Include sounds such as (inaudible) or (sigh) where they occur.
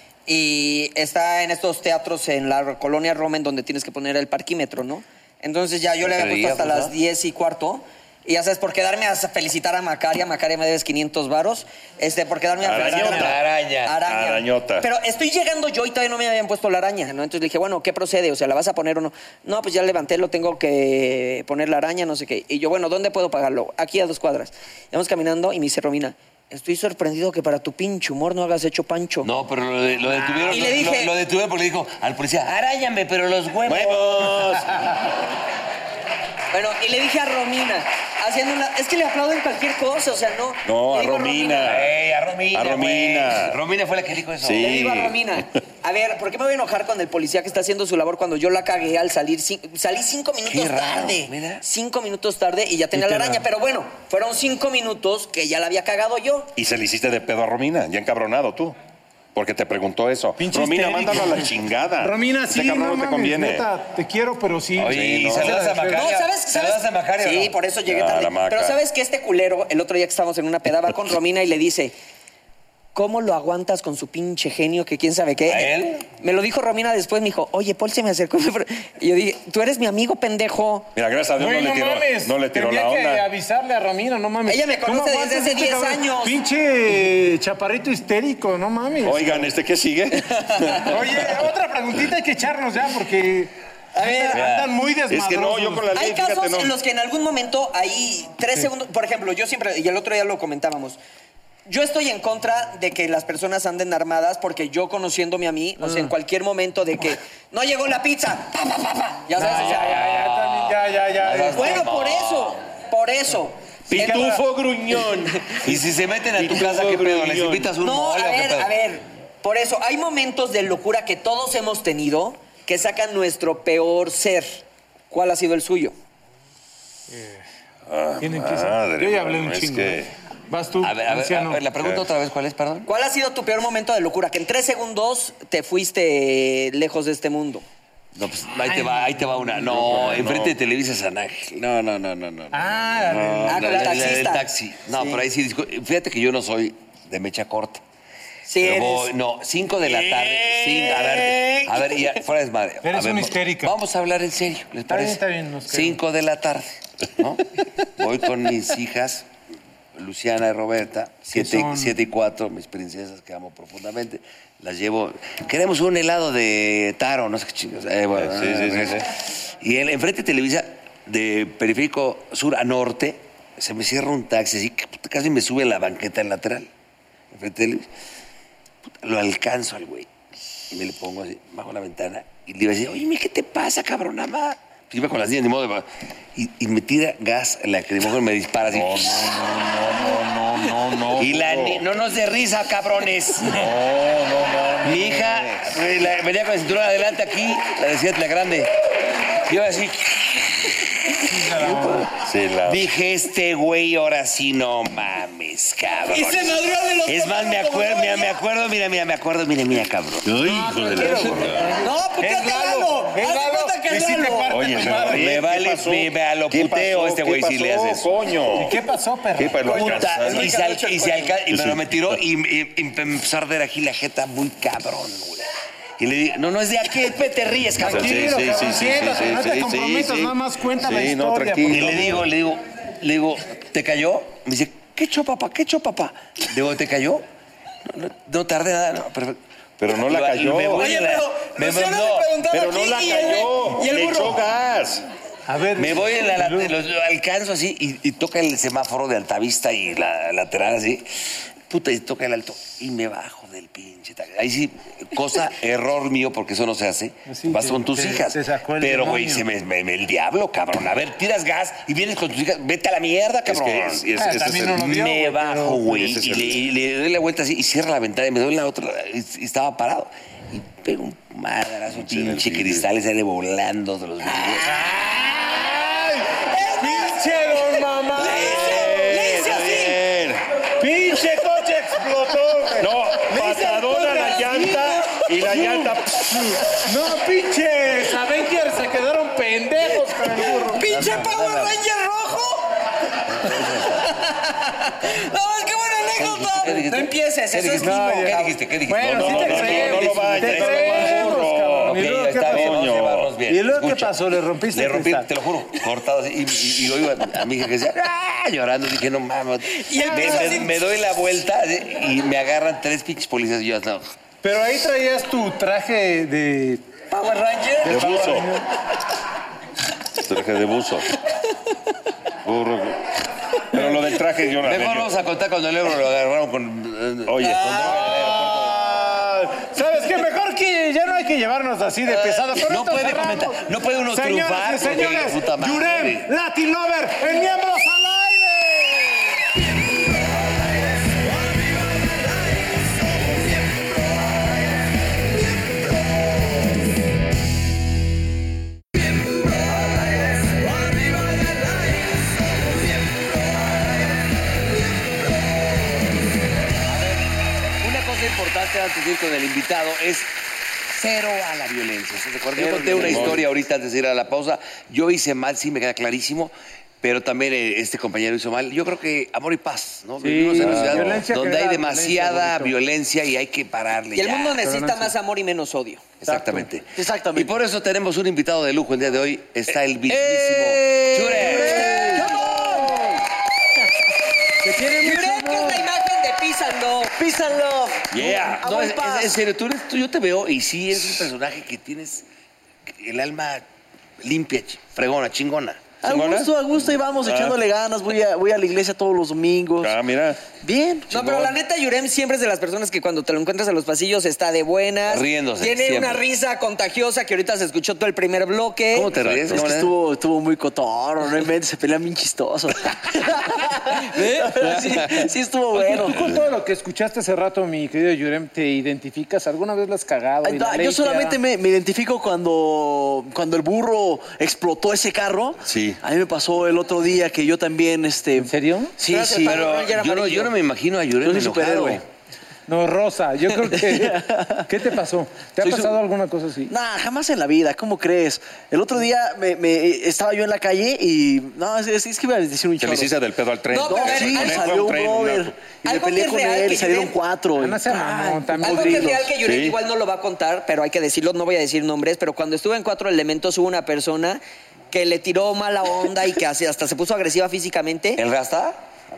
Y está en estos teatros en la colonia Roma en donde tienes que poner el parquímetro, ¿no? Entonces ya yo le había Pero puesto hasta digamos, las ¿no? 10 y cuarto. Y ya sabes, por quedarme a felicitar a Macaria, Macaria me debes 500 varos, este, por quedarme a Arañota. felicitar a- Araña. araña. Arañota. Pero estoy llegando yo y todavía no me habían puesto la araña, ¿no? Entonces le dije, bueno, ¿qué procede? O sea, ¿la vas a poner o no? No, pues ya levanté, lo tengo que poner la araña, no sé qué. Y yo, bueno, ¿dónde puedo pagarlo? Aquí a dos cuadras. Y vamos caminando y me dice Romina, estoy sorprendido que para tu pinche humor no hagas hecho pancho. No, pero lo, de- lo detuvieron. Ah, Y le lo- dije- Lo, lo detuvieron porque le dijo al policía, aráñame, pero los huevos. ¡Huevos! Bueno, y le dije a Romina, haciendo una... Es que le aplauden cualquier cosa, o sea, no... No, Le a digo Romina. ¡Ey, a Romina! A Romina. güey. Romina fue la que dijo eso. Sí. Le digo a Romina, a ver, ¿por qué me voy a enojar con el policía que está haciendo su labor cuando yo la cagué al salir? cin- salí cinco minutos Qué raro, tarde. mira. Cinco minutos tarde y ya tenía la araña. Pero bueno, fueron cinco minutos que ya la había cagado yo. Y se le hiciste de pedo a Romina, ya encabronado tú. Porque te preguntó eso. Pinche Romina, histérica. mándalo a la chingada. Romina, Ese sí, cabrón no te mames, conviene. neta, te quiero, pero sí. Oye, Sí, y no. saludas a Macario. No, ¿sabes? ¿sabes? ¿Saludas a Macario, Sí, no? por eso llegué Ya, tarde. Ah, la maca. Pero ¿sabes que este culero, el otro día que estábamos en una peda, va (laughs) con Romina y le dice... ¿Cómo lo aguantas con su pinche genio que quién sabe qué? ¿A él? Me lo dijo Romina después, me dijo, oye, Paul se me acercó. (laughs) Y yo dije, tú eres mi amigo, pendejo. Mira, gracias a Dios Güey, no no, le tiró, mames, no le tiró la Tenía que onda. avisarle a Romina, no mames. Ella me ¿Cómo conoce desde aguantas hace este 10 cabrón? años. Pinche chaparrito histérico, no mames. Oigan, ¿este qué sigue? Oye, otra preguntita hay que echarnos ya porque A ver, andan muy desmadrosos. es que no, yo con la ley, Hay casos fíjate, no. en los que en algún momento hay tres segundos. Por ejemplo, yo siempre, y el otro día lo comentábamos. Yo estoy en contra de que las personas anden armadas porque yo conociéndome a Mm. mí, o sea, en cualquier momento de que no llegó la pizza, pa, pa, pa, pa, ya sabes, o Ya, sea, ya, ya, también, ya, ya, Ah, ya. Bueno, por eso, por eso. Pitufo gruñón. (laughs) Y si se meten a tu Pitufo casa, ¿qué pedo? ¿Les gruñón. invitas un No, mole a o qué ver, pedo? a ver. Por eso, hay momentos de locura que todos hemos tenido que sacan nuestro peor ser. ¿Cuál ha sido el suyo? Tienen que ser. Madre Yo ya hablé un mano, es chingo. que- ¿eh? Vas tú, A ver, a ver, a Luciano. ver, la pregunta otra vez, ¿cuál es, perdón? ¿Cuál ha sido tu peor momento de locura? Que en tres segundos te fuiste lejos de este mundo. No, pues ahí te va, ahí te va una. No, enfrente de Televisa San Ángel. No, no, no, no, no. Ah, la de- No, Ah, la- con el la- la taxista. del taxi. No, Sí. pero ahí sí. discu- Fíjate que yo no soy de mecha corta. Sí, Pero eres- voy- no, 5 de la tarde. sí, a ver, a ver, ya, fuera de madre. Eres una histérica. Vamos a hablar en serio, ¿les Está parece? bien, está bien, nos quedamos. 5 de la tarde, (laughs) ¿no? Voy con mis hijas, Luciana y Roberta, siete, son? siete y cuatro, mis princesas que amo profundamente. Las llevo. Queremos un helado de taro, no sé qué chingos. Eh, bueno, Sí, sí, sí, sí. y en, enfrente de Televisa, de periférico sur a norte, se me cierra un taxi, así que puta, casi me sube a la banqueta lateral. Enfrente de Televisa. Puta, Lo alcanzo al güey. Y me le pongo así, bajo la ventana. Y le iba a decir, oye, mira, ¿qué te pasa, cabrón? Nada más. Pues iba con las niñas, ni modo. de- Y, y me tira gas lacrimógeno y me dispara así. Oh, No, no, no, no, no, Oh, no. Y la ni- no nos dé risa, (laughs) cabrones. No, no, no. Mi hija eh, la- venía con el cinturón adelante aquí, la decía la grande. Y Yo así, Sí, la... dije, este güey ahora sí no mames, cabrón. Y se madreó de los Es más, me acuerdo, mira, me acuerdo, mira, mira, me acuerdo, mira, mira, cabrón. Ay, hijo de la chingada. No, ¿por qué Es te Lalo, Lalo? es Haz de Lalo, cuenta que y es sí te Lalo. parte. Oye, Me me vale, (laughs) ¿qué vale, pasó? me- me a lo ¿Qué puteo pasó? este ¿Qué güey si pasó, le haces. coño? ¿Y qué pasó, perro? ¿Qué pa- lo Puta, alcanzaron? y, se al- y se alca- y Sí. me lo me tiró y, y- y me empezó a arder aquí la jeta muy cabrón, güey. Y le dije, no, no es de aquí, pe, te ríes, cabrón. Sí, sí, Tranquilo, sí, cabrón, sí, siéntate, sí, no te sí, comprometas, sí, sí. nada más cuenta la Sí, no, historia, tranquilo. por Y le digo, le digo, le digo, ¿te cayó? Me dice, ¿qué echó papá? ¿Qué echó papá? Le digo, ¿te cayó? No, no, no tardé nada, no, perfecto. Pero no la Iba- cayó. me voy Oye, a la- pero me Luciano mandó- le preguntaba Pero no aquí la y el- cayó. y el Le burro. echó gas. A ver. Me voy en la Lu- late- los- lo alcanzo así y, y toca el semáforo de altavista y la lateral así. Puta, y toca el alto y me bajo del pinche. taxi. Ahí sí, (laughs) cosa, error mío, porque eso no se hace. Sí, Vas te- con tus te- hijas. te sacó el Pero, güey, demonio. se me, me- me- el diablo, cabrón. A ver, tiras gas y vienes con tus hijas. Vete a la mierda, Es cabrón. que es, es- Ah, ese es también el- no lo vio, me güey, pero- bajo, güey, Ese es y, el- le- y le doy la vuelta así, y cierra la ventana, y me doy la otra, y, y estaba parado. Y pego un madrazo, pinche delfín, cristal, y sale volando de los vidrios. Ah, ¡Pinche don mamá! Eh, Le hice así. Bien. ¡Pinche coche explotó, güey! No, patadón a la llanta y la llanta. No, pinches Avengers se quedaron pendejos con el (laughs) burro. ¡Pinche Power Ranger rojo! no, es que buena ¿Qué anécdota. dijiste? No empieces, ¿Qué eso es dijiste? vivo. ¿Qué dijiste? ¿Qué dijiste? Bueno, No, sí no, te no, no, creo. no lo te vayas, no lo creemos, vayas, cabrón. Ok, ¿Y luego qué está bien, pasó? vamos a llevarnos bien. ¿Y luego qué Escucha. pasó? ¿Le rompiste Le el rompí, cristal? te lo juro, cortado así. Y, y- y oigo a, a mi hija que decía, ¡ah! llorando. Dije, no mames. Y él me, empieza me- así. me doy la vuelta así, y me agarran tres pinches policías. Y yo, no. Pero ahí traías tu traje de... Power Ranger. De buzo. Traje de buzo. Burro. Pero lo del traje yo la Mejor vamos a contar cuando el euro lo agarraron con. eh, Oye, Ah, ¿Sabes qué? Mejor que ya no hay que llevarnos así de pesada. Con no esto puede cerramos. comentar, no puede uno Señoras triunfar y porque, señores, puta madre. Yurem, Latin Lover, en Miembros al Aire. Una cosa importante antes de ir con el invitado es cero a la violencia. ¿Estás de acuerdo? Yo conté una historia ahorita antes de ir a la pausa. Yo hice mal, sí, me queda clarísimo. Pero también eh, este compañero hizo mal. Yo creo que amor y paz, ¿no? Vivimos en una ciudad violencia donde general, hay demasiada violencia, violencia, y hay que pararle. Y el ya. mundo necesita más amor y menos odio. Exactamente. Exactamente. Y por eso tenemos un invitado de lujo el día de hoy. Está el bellísimo Eh, Chure. Que tiene mucho Creo que es amor. la imagen de Písalo. Písalo. Yeah. Amor No, y es, paz. es- en serio, tú, eres- tú- yo te veo y sí es un personaje que tienes el alma limpia, chi- fregona, chingona. A ¿Chingona? gusto, a gusto, y vamos echándole ganas. Voy a, voy a la iglesia todos los domingos. Ah, mira. Bien. No, pero la neta, Yurem siempre es de las personas que cuando te lo encuentras en los pasillos está de buenas. Riéndose, Tiene siempre. una risa contagiosa que ahorita se escuchó todo el primer bloque. ¿Cómo te ríes? Es que ¿Cómo le- estuvo, estuvo muy cotorro, no inventes, se pelean bien chistoso. La verdad, sí, sí estuvo bueno. Tú con todo lo que escuchaste hace rato, mi querido Yurem, ¿te identificas? ¿Alguna vez la has cagado? Ay, Y no, la ley yo te solamente ha- me, me identifico cuando, cuando el burro explotó ese carro. Sí. A mí me pasó el otro día que yo también, este... ¿En serio? Sí, Pero- sí. pero- Pero yo no, yo no me imagino a Yurem Yo soy enojado. superhéroe. No, Rosa, yo creo que... (laughs) ¿Qué te pasó? ¿Te ha Soy su- pasado alguna cosa así? Nah, jamás en la vida, ¿cómo crees? El otro día me, me- estaba yo en la calle y... No, es, es- es que iba a decir un Te chorro. le hiciste del pedo al tren. No, No, pero a ver, sí, algo- salió Fue un un tren, una- brother. Y me Algo peleé que con es real, él y que salieron Yurem- cuatro. y- No sea mamón, Ay, también. Algo que es podridos. real que Yurem Sí. igual no lo va a contar, pero hay que decirlo, no voy a decir nombres, pero cuando estuve en Cuatro Elementos hubo una persona que le tiró mala onda y que así- hasta se puso agresiva físicamente. ¿El Rasta?